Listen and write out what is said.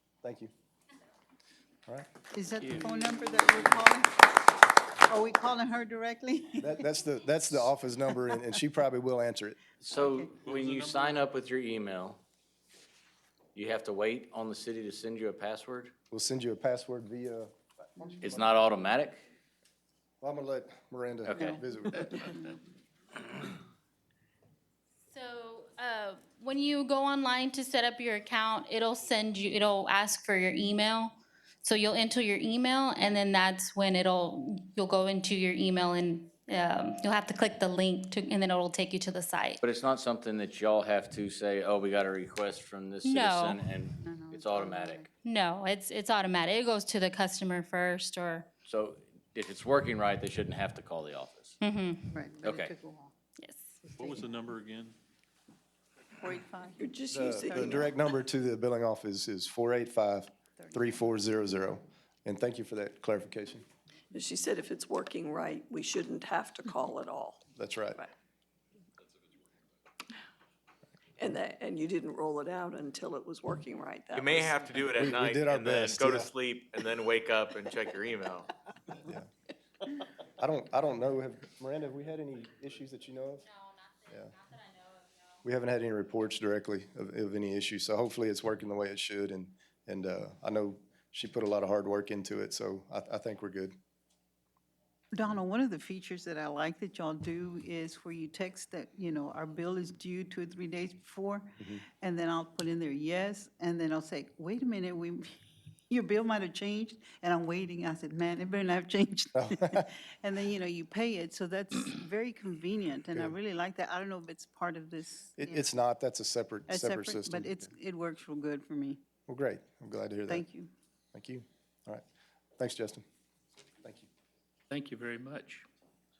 Thank you. All right, Is that the phone number that we're calling? Are we calling her directly? that, that's the, that's the office number, and and she probably will answer it. So when you sign up with your email, you have to wait on the city to send you a password? We'll send you a password via, It's not automatic? well, I'm gonna let Miranda Okay. visit with that. So, uh, when you go online to set up your account, it'll send you, it'll ask for your email. So you'll enter your email and then that's when it'll, you'll go into your email and, um, you'll have to click the link to, and then it'll take you to the site. But it's not something that y'all have to say, oh, we got a request from this No. citizen and it's automatic. No, it's, it's automatic. It goes to the customer first or, So if it's working right, they shouldn't have to call the office. Right, but it Okay. took a while. yes. What was the number again? Forty-five, Just use Uh, The the the direct number to the billing office is four eight five three four zero zero, and thank you for that clarification. She said if it's working right, we shouldn't have to call at all. That's right. Right. And that, and you didn't roll it out until it was working right. You That may was- have to do it We- at we night did our and then best, go to yeah. sleep and then wake up and check your email. I don't, I don't know, have, Miranda, have we had any issues that you know of? We haven't had any reports directly of, of any issues, so hopefully it's working the way it should, and, and, uh, I know she put a lot of hard work into it, so I, I think we're good. Donald, one of the features that I like that y'all do is where you text that, you know, our bill is due two or three days before, Mm-hmm. and then I'll put in there, yes, and then I'll say, wait a minute, we, your bill might have changed, and I'm waiting. I said, man, it better not have changed. Oh. And then, you know, you pay it, so that's very convenient, and I really like that. I don't know if it's part of this. It, you know, it's not, that's a separate, a separate system. But it's, it works real good for me. Well, great, I'm glad to hear that. Thank you. Thank you. All right, thanks, Justin. Thank you. Thank you very much.